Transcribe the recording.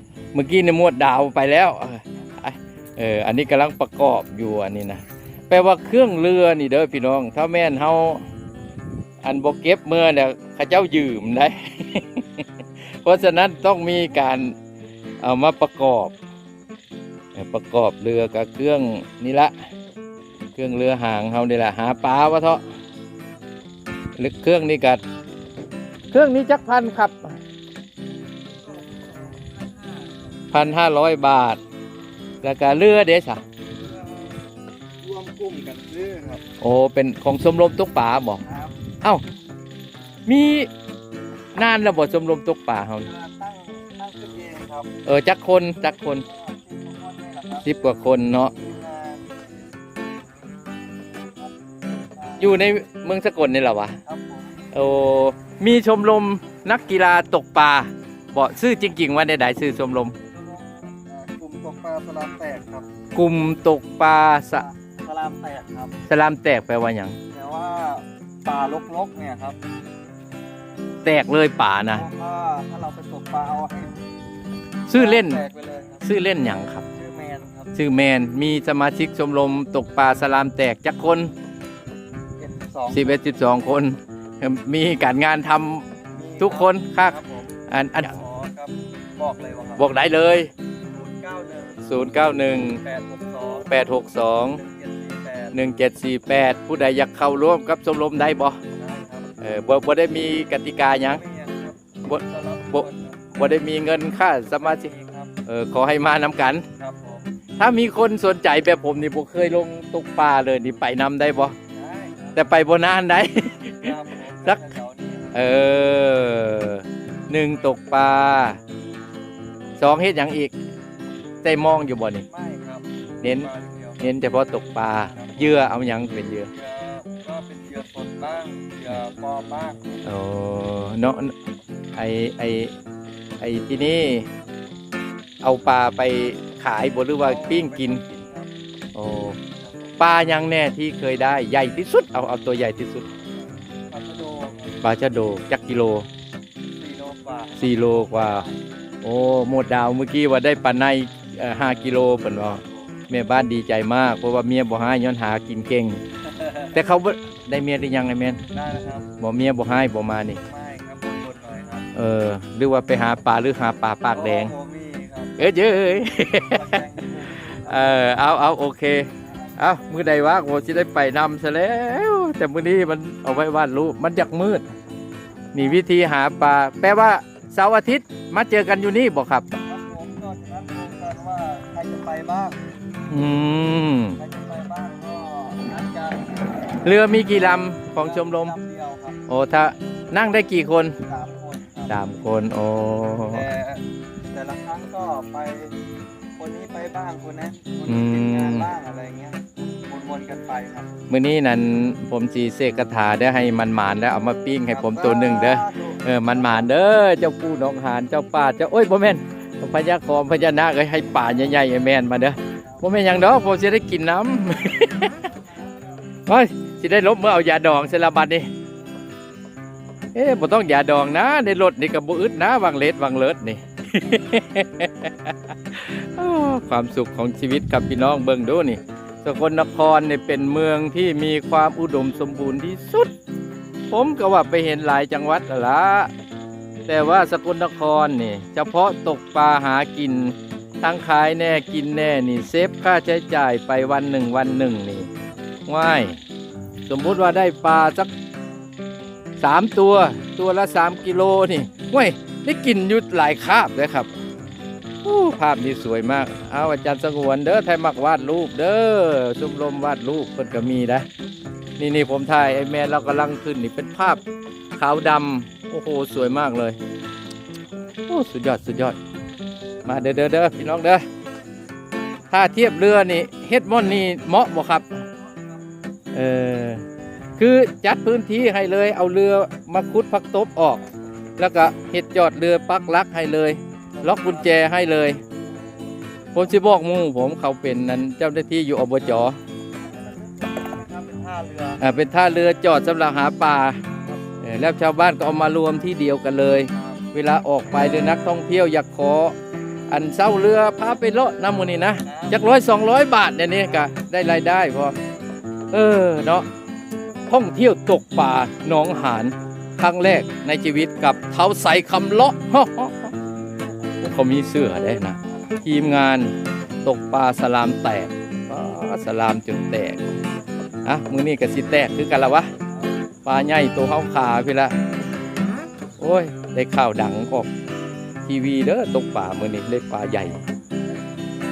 เมื่อกี้ในมวดดาวไปแล้วเอออันนี้กำลังประกอบอยู่อันนี้นะแปลว่าเครื่องเรือนี่เด้อพี่น้อง ถ้าแม่นเฮาอันบกเก็บเมื่อเนี่ยข้าเจ้ายืมได้ เพราะฉะนั้นต้องมีการเอามาประกอบประกอบเรือกับเครื่องนี่ละเครื่องเรือหางเฮานี่แหละหาปลาวะเถาะหรือเครื่องนี้กัด เครื่องนี้จักพันครับพันห้าร้อยบาท แล้วก็เรือเดสะรวมกลุ่มกันซื้อครับ โอ้เป็นของชมรมตกป่าบอกครับเอ้ามีนานแล้วบ่ชมรมตกป่าเฮาเวลาตั้งตั้งขึ้นเองครับเออจักคนจักคนที่ทุกคนนี่แหละครับสิบกว่าคนเนาะทีมงานอยู่ในเมืองสกลนี่แหละวะครับผม โอ้มีชมรมนักกีฬาตกปลาบอกชื่อจริงๆว่าในใดชื่อชมรมเอ่อกลุ่มตกปลาสลามแตกครับกลุ่มตกปลาสะสลามแตกครับสลามแตกแปลว่าอย่างแต่ว่าปลาลกๆเนี่ยครับแตกเลยป่านะเพราะว่าถ้าเราไปตกปลาเอาให้ชื่อเล่นแตกไปเลยครับชื่อเล่นอย่างครับ ชื่อแมนครับชื่อแมนมีสมาชิกชมรมตกปลาสลามแตกจักคนเจ็ดสองสิบเอ็ดสิบสองคน มีการงานทำ ทุกคนครับครับผมอันอันอ๋อครับบอกเลยว่าครับบอกได้เลย ศูนย์เก้าหนึ่ง0 9 1 แปดหกสอง8 6 2 หนึ่งเจ็ดสี่แปด1 7 4 8 ผู้ใดอยากเข้าร่วมกับชมรมได้บ่ได้ครับเออบ่บ่ได้มีกติกาหยัง ไม่ยังครับบ่ต้อนรับทุกบ่คนครับบ่ได้มีเงินค่าสมาชิกครับเออขอให้มานำกัน ครับผมถ้ามีคนสนใจแบบผมนี่บ่เคยลงตกปลาเลยนี่ไปนำได้บ่ได้ครับแต่ไปบ่นานได้ครับผม สักแถวๆนี้ครับเออหนึ่งตกปลาสองเฮ็ดหยังอีกใจมองอยู่บ่นี่ไม่ครับเน้นปลาอย่างเดียวเน้นเฉพาะตกปลาเหยื่อเอาหยังเป็นเหยื่อเหยื่อก็เป็นเหยื่อสดบ้างเหยื่อปลอมบ้างโอ้เนาะไอไอไอที่นี่เอาปลาไปขายบ่หรือว่าปิ้งกินครับโอ้ปลายังแน่ที่เคยได้ใหญ่ที่สุดเอาเอาตัวใหญ่ที่สุด ปลาชะโดจักกิโลสี่โลกว่าสี่โลกว่า โอ้หมดดาวเมื่อกี้ว่าได้ปลาในเอ่อห้ากิโลเพิ่นว่าแม่บ้านดีใจมาก เพราะว่าเมียบ่ให้ย้อนหากินเก่ง แต่เขาบ่ได้เมียได้ยังไงแม่นได้นะครับบ่เมียบ่ให้บ่มานี่ไม่ครับบนๆหน่อยครับเออหรือว่าไปหาปลาหรือหาปลาปากแดง โอ้โหมีครับเอ้ยเจ้ยปากแดงญี่ปุ่นเออเอาเอาโอเค เอามือใดว่างผมจะได้ไปนำซะแล้ว แต่มื้อนี้มันเอาไว้วาดรูปมันอยากมืด นี่วิธีหาปลาแปลว่าเสาร์อาทิตย์มาเจอกันอยู่นี่บอกครับ ครับผมก็นัดดูกันว่าใครจะไปบ้างอืมใครจะไปบ้างก็นัดกันเรือมีกี่ลำของชมรมลำเดียวครับโอ้ถ้านั่งได้กี่คนสามคนครับสามคนโอ้แต่แต่ละครั้งก็ไปคนนี้ไปบ้างคนนั้นคนนี้ติดงานบ้างอะไรเงี้ยวนๆ กันไปครับมื้อนี้นั้นผมสีเสกกระถาได้ให้มันหมานแล้วเอามาปิ้งให้ผมตัวหนึ่งเด้อเออมันหมานเด้อเจ้าปู่น้องหานเจ้าป่าเจ้าโอ้ยบ่แม่นพญาคอมพญานาคเอ้ยให้ป่าใหญ่ๆไอ้แม่นมาเด้อบ่แม่นหยังดอกผมสิได้กินน้ำเฮ้ยสิได้ลบเมื่อเอายาดองเสยละบัดนี่เอ๊ะบ่ต้องยาดองนะในรถนี่ก็บ่อึดนะวางเล็ดวางเลิศนี่อ้อความสุขของชีวิตครับพี่น้องเบิ่งดูนี่ สกลนครเนี่ยเป็นเมืองที่มีความอุดมสมบูรณ์ที่สุด ผมก็ว่าไปเห็นหลายจังหวัดแล้วละแต่ว่าสกลนครนี่เฉพาะตกปลาหากิน ทั้งขายแน่กินแน่นี่เซฟค่าใช้จ่ายไปวันหนึ่งวันหนึ่งนี่ว่ายสมมุติว่าได้ปลาสักสามตัว ตัวละสามกิโลนี่ว้ยได้กินอยุดหลายคาบเลยครับ ภาพนี้สวยมาก เอาอาจารย์สงวนเด้อไทยมักวาดรูปเด้อชมรมวาดรูปเพิ่นก็มีนะ นี่นี่ผมถ่ายไอ้แมนเรากำลังขึ้นนี่เป็นภาพขาวดำโอ้โหสวยมากเลย โอ้สุดยอดสุดยอด มาเด้อเด้อเด้อพี่น้องเด้อ ถ้าเทียบเรือนี่เฮ็ดมอนนี่เหมาะบ่ครับ เออคือจัดพื้นที่ให้เลย เอาเรือมาคุดพักตบออก แล้วก็เฮ็ดจอดเรือปักลักให้เลย ล็อกกุญแจให้เลย ผมสิบอกหมู่ผมเขาเป็นนั้นเจ้าหน้าที่อยู่อบจถ้าเป็นท่าเรืออ่าเป็นท่าเรือจอดสำหรับหาปลาเออแล้วชาวบ้านก็เอามารวมที่เดียวกันเลย เวลาออกไปเรือนักท่องเที่ยวอยากขอ อันเศร้าเรือพาไปเลาะน้ำมูนี่นะจักร้อยสองร้อยบาทเนี่ยนี่ก็ได้รายได้พอเออเนาะท่องเที่ยวตกป่าหนองหานครั้งแรกในชีวิตกับเท้าใสคำเลาะ เขามีเสื้อได้นะ ทีมงานตกปลาสลามแตกปลาสลามจนแตกอะมือนี้ก็สิแตกคือกันละวะปลาใหญ่ตัวเฮาขาพี่ละโอ้ย ได้ข่าวดังออกทีวีเด้อตกป่ามือนี้เล็กปลาใหญ่